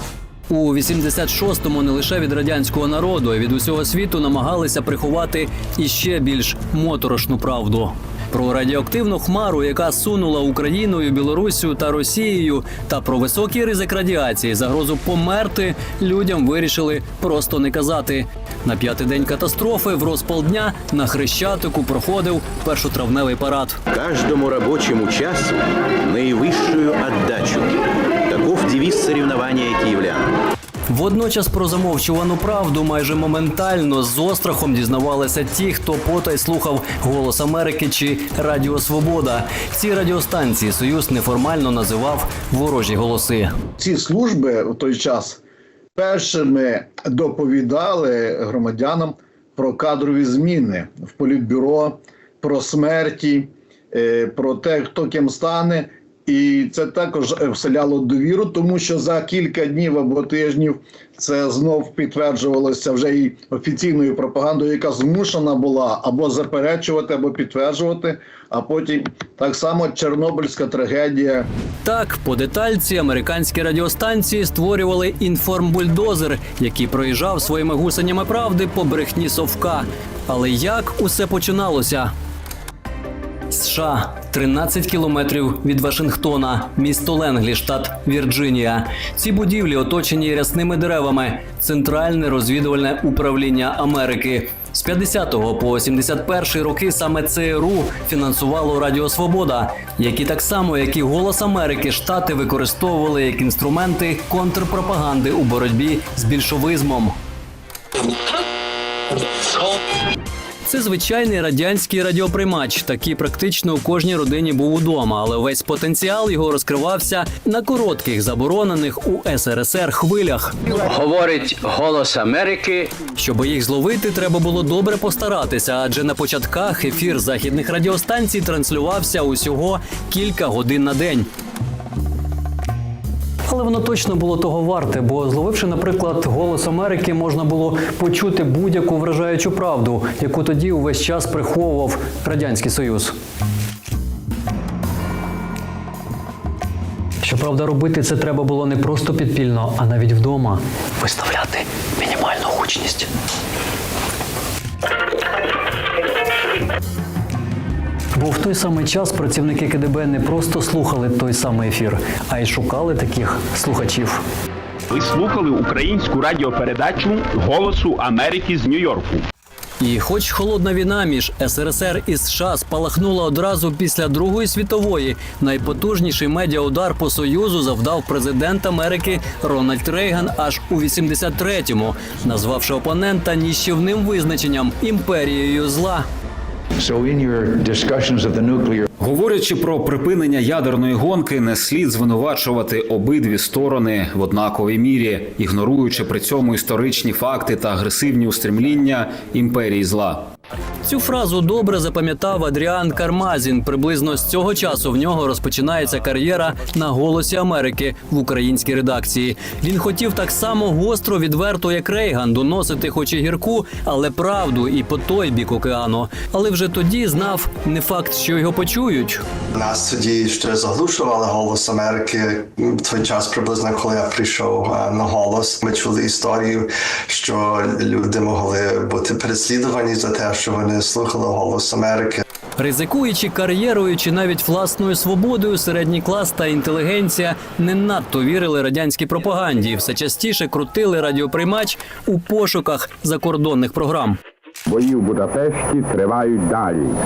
У 86-му не лише від радянського народу, а від усього світу намагалися приховати іще більш моторошну правду. Про радіоактивну хмару, яка сунула Україною, Білорусію та Росією, та про високий ризик радіації, загрозу померти людям вирішили просто не казати. На п'ятий день катастрофи в розпал дня на хрещатику проходив першотравневий парад. Каждому рабочему часу наивысшую отдачу. Таков девиз соревнования киевлян. Водночас про замовчувану правду майже моментально з острахом дізнавалися ті, хто потай слухав Голос Америки чи Радіо Свобода. Ці радіостанції Союз неформально називав ворожі голоси. ці служби в той час першими доповідали громадянам про кадрові зміни в політбюро, про смерті, е, про те, хто ким стане. І це також е, вселяло довіру, тому що за кілька днів або тижнів це знов підтверджувалося вже і офіційною пропагандою, яка змушена була або заперечувати, або підтверджувати. А потім так само Чорнобильська трагедія Так, по детальці американські радіостанції створювали інформбульдозер, який проїжджав своїми гусенями правди по брехні совка. Але як усе починалося? США 13 кілометрів від Вашингтона, місто Ленглі, штат Вірджинія. Ці будівлі оточені рясними деревами. Центральне розвідувальне управління Америки. З 50 по 71 роки саме ЦРУ фінансувало Радіо Свобода, які так само, як і Голос Америки, штати використовували як інструменти контрпропаганди у боротьбі з більшовизмом. Це звичайний радянський радіоприймач. Такий практично у кожній родині був удома, але весь потенціал його розкривався на коротких заборонених у СРСР хвилях. Говорить голос Америки. Щоб їх зловити, треба було добре постаратися, адже на початках ефір західних радіостанцій транслювався усього кілька годин на день. Воно точно було того варте, бо зловивши, наприклад, голос Америки, можна було почути будь-яку вражаючу правду, яку тоді увесь час приховував радянський союз. Щоправда, робити це треба було не просто підпільно, а навіть вдома виставляти мінімальну гучність. Бо в той самий час працівники КДБ не просто слухали той самий ефір, а й шукали таких слухачів. Ви слухали українську радіопередачу Голосу Америки з Нью-Йорку. І хоч холодна війна між СРСР і США спалахнула одразу після Другої світової, найпотужніший медіаудар по союзу завдав президент Америки Рональд Рейган аж у 83-му, назвавши опонента ніщівним визначенням імперією зла. Говорячи про припинення ядерної гонки, не слід звинувачувати обидві сторони в однаковій мірі, ігноруючи при цьому історичні факти та агресивні устремління імперії зла. Цю фразу добре запам'ятав Адріан Кармазін. Приблизно з цього часу в нього розпочинається кар'єра на голосі Америки в українській редакції. Він хотів так само гостро, відверто, як Рейган, доносити, хоч і гірку, але правду і по той бік океану. Але вже тоді знав не факт, що його почують. Нас тоді ще заглушували голос Америки. В той час приблизно, коли я прийшов е, на голос. Ми чули історію, що люди могли бути переслідувані за те, що вони слухали голос Америки. Ризикуючи кар'єрою чи навіть власною свободою, середній клас та інтелігенція не надто вірили радянській пропаганді. Все частіше крутили радіоприймач у пошуках закордонних програм. Бої в Будапешті тривають далі.